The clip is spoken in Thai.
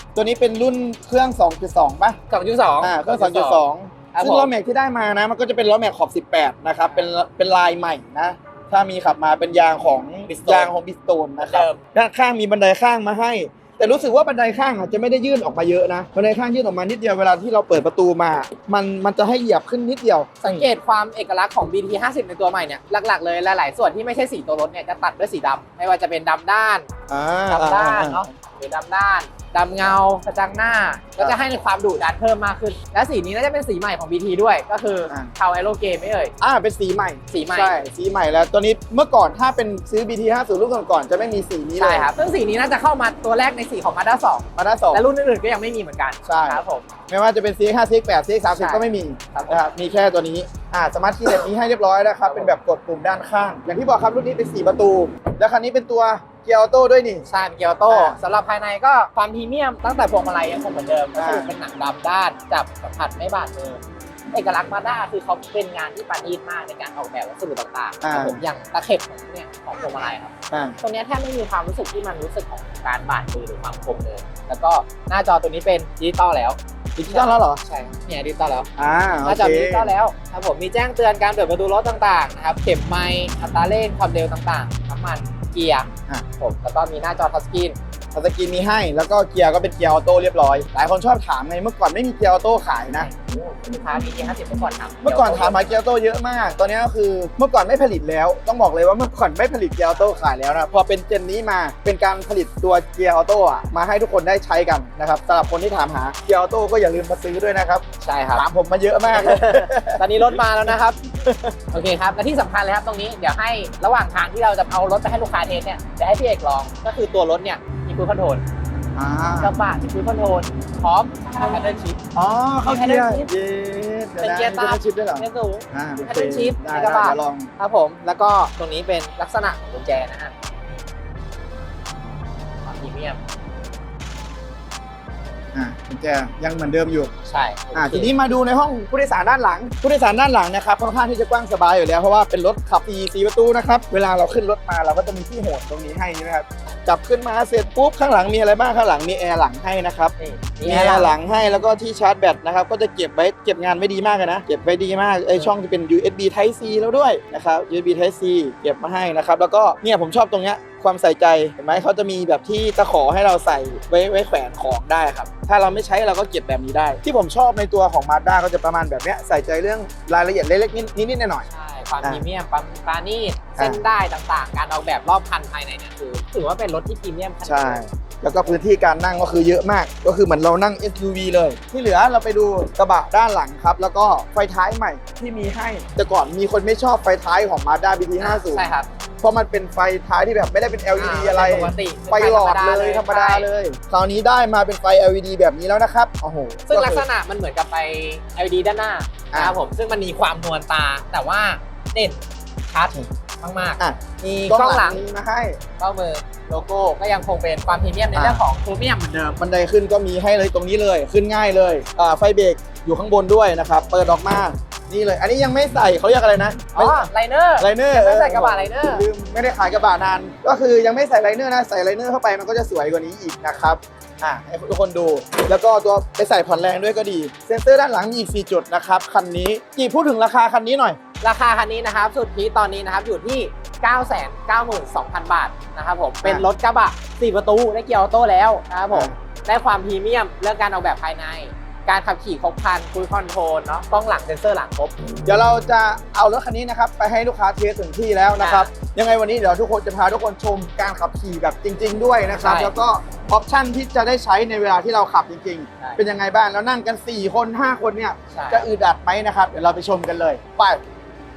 ตัวนี้เป็นรุ่นเครื่อง 2.2ป่ะสองจุดสอง อ่าเครื่องครับ2.2ซึ่งผม ล้อแม็กที่ได้มานะ มันก็จะเป็นล้อแม็กขอบ 18 นะครับ เป็นเป็นลายใหม่นะ ถ้ามีขับมาเป็นยางของ Bridgestone ยางของบิสโตนนะครับเดิมด้านข้างมีบันไดข้างมาให้ แต่รู้สึกว่าบันไดข้างอาจจะไม่ได้ยื่นออกมาเยอะนะบันไดข้างยื่นออกมานิดเดียวเวลาที่เราเปิดประตูมา มันมันจะให้เหยียบขึ้นนิดเดียว สังเกตความเอกลักษณ์ของ BT 50ในตัวใหม่เนี่ยหลักๆเลยหลายๆส่วนที่ไม่ใช่สีตัวรถเนี่ยจะตัดด้วยสีดำไม่ว่าจะเป็นดำด้านอ่าดำด้านเนาะห รือดำด้านดำเงากระจังหน้า ก็จะให้ความดุดันเพิ่มมากขึ้น และสีนี้น่าจะเป็นสีใหม่ของ BT ด้วยก็คือเทาไอโรเกมไม่เอ่ยอ่าเป็นสีใหม่สีใหม่ใช่สีใหม่แล้วตัวนี้เมื่อก่อนถ้าเป็นซื้อ BT 50รุ่นก่อนๆจะไม่มีสีนี้เลใช่ยครับซึ่งสีนี้น่าจะเข้ามาตัวแรกในสีของ Mazda มาด้าสอง2และรุ่นอื่นๆก็ยังไม่มีเหมือนกันใช่ครับผมไม่ว่าจะเป็น CX5 CX8 CX30 ใช่ก็ไม่มีครับผมนะครับมีแค่ตัวนี้อ่าสมาร์ทคีย์เด็มีให้เรียบร้อยนะครับเป็นแบบกดปุ่มด้านข้าง อย่างที่บอกครับรุ่นนี้เป็น4ประตู แล้วคันนี้เป็นตัว เกียร์ออโต้ด้วยนี่ ใช่เป็นเกียร์ออโต้อ่าสำหรับภายในก็ความพรีเมียมตั้งแต่พวงมาลัยยังคงเหมือนเดิมก็อ่าคือเป็นหนังดำด้านจับสัมผัสไม่บาดมือเอกลักษณ์มาด้าคือเขาเป็นงานที่ประณีตมากในการออกแบบวัสดุต่างๆครับผมอย่างตะเข็บของเนี่ยของพวงมาลัยครับ อ่าตรงเนี้ยแทบไม่มีความรู้สึกที่มันรู้สึกของการบาดมือหรือความคมเลย แล้วก็หน้าจอตัวนี้เป็นดิจิตอลแล้ว ดิจิตอลแล้วเหรอ ใช่ครับเนี่ยดิจิตอลแล้วอ่าหโอน้าจอเคดิจิตอลแล้วครับผมมีแจ้งเตือนการเปิดประตูรถต่างๆนะครับเข็มไมค์อัตราเร่งความเร็วต่างๆน้ำมันเกียร์อะผมแล้วก็มีหน้าจอทัชสกรีน ทัชสกรีนมีให้ แล้วก็เกียร์ก็เป็นเกียร์ออโต้เรียบร้อย หลายคนชอบถามไงเมื่อก่อนไม่มีเกียร์ออโต้ขายนะ ลูกค้ามีที่50เมื่อก่อนทำเมื่อก่อนถามหาเกียร์ออโต้เยอะมาก ตอนนี้ก็คือเมื่อก่อนไม่ผลิตแล้ว ต้องบอกเลยว่าเมื่อก่อนไม่ผลิตเกียร์ออโต้ขายแล้วนะพอเป็นเจนนี้มาเป็นการผลิตตัวเกียร์ออโต้อะมาให้ทุกคนได้ใช้กันนะครับสำหรับคนที่ถามหาเกียร์ออโต้ก็อย่าลืมมาซื้อด้วยนะครับใช่ครับถามผมมาเยอะมาก ตอนนี้รถมาแล้วนะครับโอเคครับและที่สำคัญเลยครับตรงนี้เดี๋ยวให้ระหว่างทางที่เราจะเอารถไปให้ลูกค้าเทสเนี่ยจะให้พี่เอกลองก็คือตัวรถเนี่ยมีคูลคอนโทรล อ่ากระบะมีคูลคอนโทรลพร้อมแพดเดิลชิพอ๋อเข้าเกียร์เป็นเย้ดี๋วะเป็นเกียร์ตามป็นชิปด้วยเหรอเกียร์สูงอ่าโอให้เคเป็นชิปได้ในกได้ระบะเดี๋ยวลองครับผม แล้วก็ตรงนี้เป็นลักษณะของกุญแจนะฮะความพรีเมียมอ่ากุญแจยังเหมือนเดิมอยู่ใช่อ่าทีนี้มาดูในห้องผู้โดยสารด้านหลัง ผู้โดยสารด้านหลังนะครับค่อนข้างที่จะกว้างสบายอยู่แล้วเพราะว่าเป็นรถขับ4ีสีประตูนะครับเวลาเราขึ้นรถมาเราก็จะมีที่โหนตรงนี้ให้ใช่ไหมครับ จับขึ้นมาเสร็จปุ๊บข้างหลังมีอะไรบ้างข้างหลังมีแอร์หลังให้นะครับนี่มีแอร์หลังให้แล้วก็ที่ชาร์จแบตนะครับก็จะเก็บไว้เก็บงานไม่ดีมากเลยนะ เก็บไว้ดีมากไอช่องที่เป็น USB Type C แล้วด้วยนะครับ USB Type C เก็บมาให้นะครับแล้วก็เนี่ยผมชอบตรงเนี้ยความใส่ใจเห็นไหมเขาจะมีแบบที่ตะขอให้เราใส่ไว้ไว้แขวนของได้ครับ ถ้าเราไม่ใช้เราก็เก็บแบบนี้ได้ ที่ผมชอบในตัวของ Mazda ก็จะประมาณแบบเนี้ยใส่ใจเรื่องรายละเอียดเล็กๆนิดนิดๆหน่อยใช่ ความอะพรีเมียมความปราณีตเส้นได้ต่างๆ การออกแบบรอบคันภายในเนี่ยคือถือว่าเป็นรถที่พรีเมียมคันๆใช่ แล้วก็พื้นที่การนั่งก็คือเยอะมาก ก็คือเหมือนเรานั่ง SUV เลย ที่เหลือเราไปดูกระบะด้านหลังครับ แล้วก็ไฟท้ายใหม่ที่มีให้ แต่ก่อนมีคนไม่ชอบไฟท้ายของ Mazda BT50 ใช่ครับเพราะมันเป็นไฟท้ายที่แบบไม่ได้เป็น LED อะไรปกติไฟหลอดเลยธรรมดาเลย คราวนี้ได้มาเป็นไฟ LED แบบนี้แล้วนะครับ โอ้โห ซึ่งก็ลักคือษณะมันเหมือนกับไฟ LED ด้านหน้าอะนะครับผม ซึ่งมันมีความนวลตา แต่ว่า เด่นชัดมากอะๆมีกล้องหลังมีมาให้กล้องมือโลโก้ก็ยังคงเป็นความพรีเมียมในเรื่องของพรีเมียมเหมือนเดิม บันไดขึ้นก็มีให้เลยตรงนี้เลยขึ้นง่ายเลยอ่าไฟเบรกอยู่ข้างบนด้วยนะครับ เปิดออกมานี่เลย อันนี้ยังไม่ใส่เขาเรียกอะไรนะอ๋อ ไลเนอร์ ไลเนอร์ยังไม่ใส่กระบะไลเนอร์ ลืมไม่ได้ขายกระบะนาน ก็คือยังไม่ใส่ไลเนอร์นะใส่ไลเนอร์เข้าไปมันก็จะสวยกว่านี้อีกนะครับอะให้ทุกคนดู แล้วก็ตัวไปใส่ผ่อนแรงด้วยก็ดี เซ็นเซอร์ด้านหลังมีอีก4จุดนะครับคันนี้กี่พูดถึงราคาคันนี้หน่อย ราคาคันนี้นะครับ สุดที่ตอนนี้นะครับอยู่ที่ 992,000 บาทนะครับผม เป็นรถกระบะ 4 ประตูได้เกียร์ออโต้แล้วนะครับผม ได้ความพรีเมียมเรื่องการออกแบบภายใน การขับขี่ครบครันคุยคอนโทรลเนาะกล้องหลังเซ็นเซอร์หลังครบ เดี๋ยวเราจะเอารถคันนี้นะครับไปให้ลูกค้าเทสถึงที่แล้วนะครับ ยังไงวันนี้เดี๋ยวทุกคนจะพาทุกคนชมการขับขี่แบบจริง ๆ ด้วยนะครับใช่แล้วก็ออปชั่นที่จะได้ใช้ในเวลาที่เราขับจริงใช่ๆเป็นยังไงบ้างแล้วนั่งกัน 4 คน 5 คนเนี่ยใช่จะอึดอัดไหมนะครับเดี๋ยวเราไปชมกันเลยไป